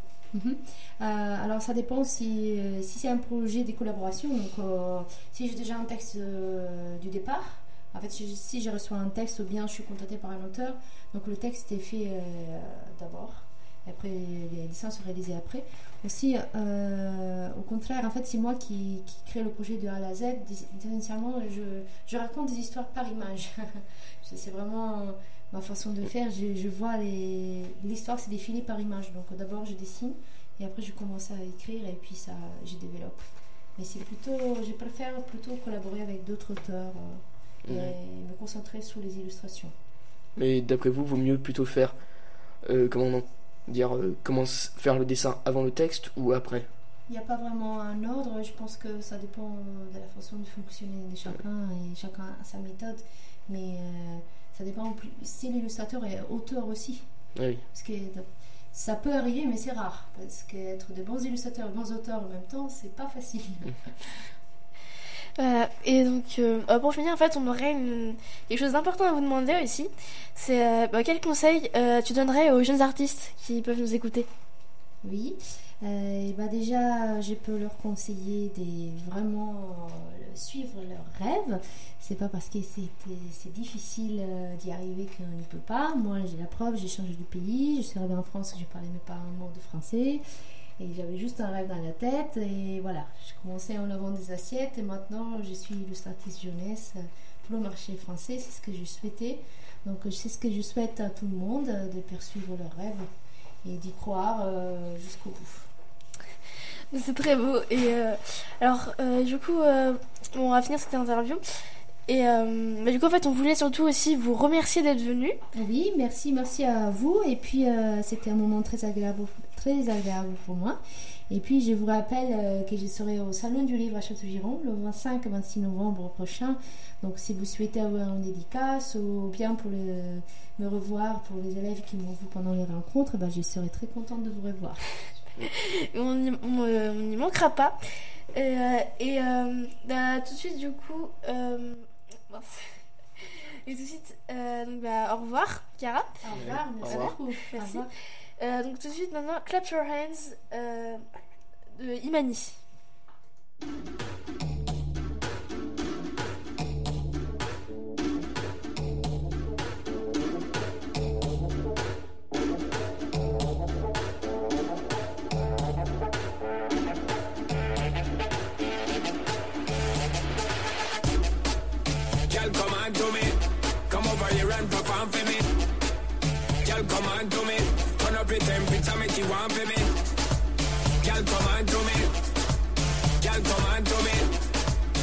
Mhm. Euh, alors ça dépend si, si c'est un projet de collaboration. Donc euh, si j'ai déjà un texte euh, du départ, en fait si, si je reçois un texte ou bien je suis contactée par un auteur, donc le texte est fait euh, d'abord. Et après les dessins sont réalisés après. Aussi, euh, au contraire, en fait c'est moi qui, qui crée le projet de A à la Z. Initialement, je, je raconte des histoires par image. c'est vraiment ma façon de faire. Je, je vois l'histoire se défiler par image. Donc d'abord je dessine. Et après, je commence à écrire et puis ça, je développe. Mais c'est plutôt, je préfère plutôt collaborer avec d'autres auteurs euh, et me concentrer sur les illustrations. Mais d'après vous, vaut mieux plutôt faire, euh, comment on- dire, euh, comment faire le dessin avant le texte ou après Il n'y a pas vraiment un ordre, je pense que ça dépend de la façon de fonctionner de chacun et chacun a sa méthode. Mais euh, ça dépend si l'illustrateur est auteur aussi. Ah Oui. Parce que ça peut arriver, mais c'est rare. Parce qu'être de bons illustrateurs et bons auteurs en même temps, c'est pas facile. Voilà. Et donc, euh, euh, pour finir, en fait, on aurait une- quelque chose d'important à vous demander aussi. C'est euh, bah, quel conseil euh, tu donnerais aux jeunes artistes qui peuvent nous écouter? Oui, euh, bah déjà, je peux leur conseiller de vraiment euh, suivre leurs rêves. C'est pas parce que c'est difficile euh, d'y arriver qu'on ne peut pas. Moi, j'ai la preuve, j'ai changé de pays. Je suis arrivée en France, je parlais même pas un mot de français. Et j'avais juste un rêve dans la tête. Et voilà, je commençais en lavant des assiettes. Et maintenant, je suis illustratrice jeunesse euh, pour le marché français. C'est ce que je souhaitais. Donc, c'est ce que je souhaite à tout le monde, euh, de poursuivre leurs rêves et d'y croire euh, jusqu'au bout. C'est très beau. Et euh, alors, euh, du coup, euh, on va finir cette interview. Et euh, bah, du coup, en fait, on voulait surtout aussi vous remercier d'être venu. Oui, merci, merci à vous. Et puis, euh, c'était un moment très agréable, très agréable pour moi. Et puis, je vous rappelle euh, que je serai au Salon du Livre à Château-Giron le 25-26 novembre prochain. Donc, si vous souhaitez avoir une dédicace ou bien pour le- me revoir pour les élèves qui m'ont vu pendant les rencontres, ben, je serai très contente de vous revoir. On n'y manquera pas. Et, euh, et euh, bah, tout de suite, du coup. euh, mince. et tout de suite, euh, donc, bah, au revoir, Chiara. Au revoir, merci Au revoir. beaucoup. Au Merci. revoir. Euh, donc, tout de suite, maintenant, Clap Your Hands euh, de Imani. Girl, come on to me. Turn up your temperature, make you want for me. Girl, come on to me. Girl, come on to me.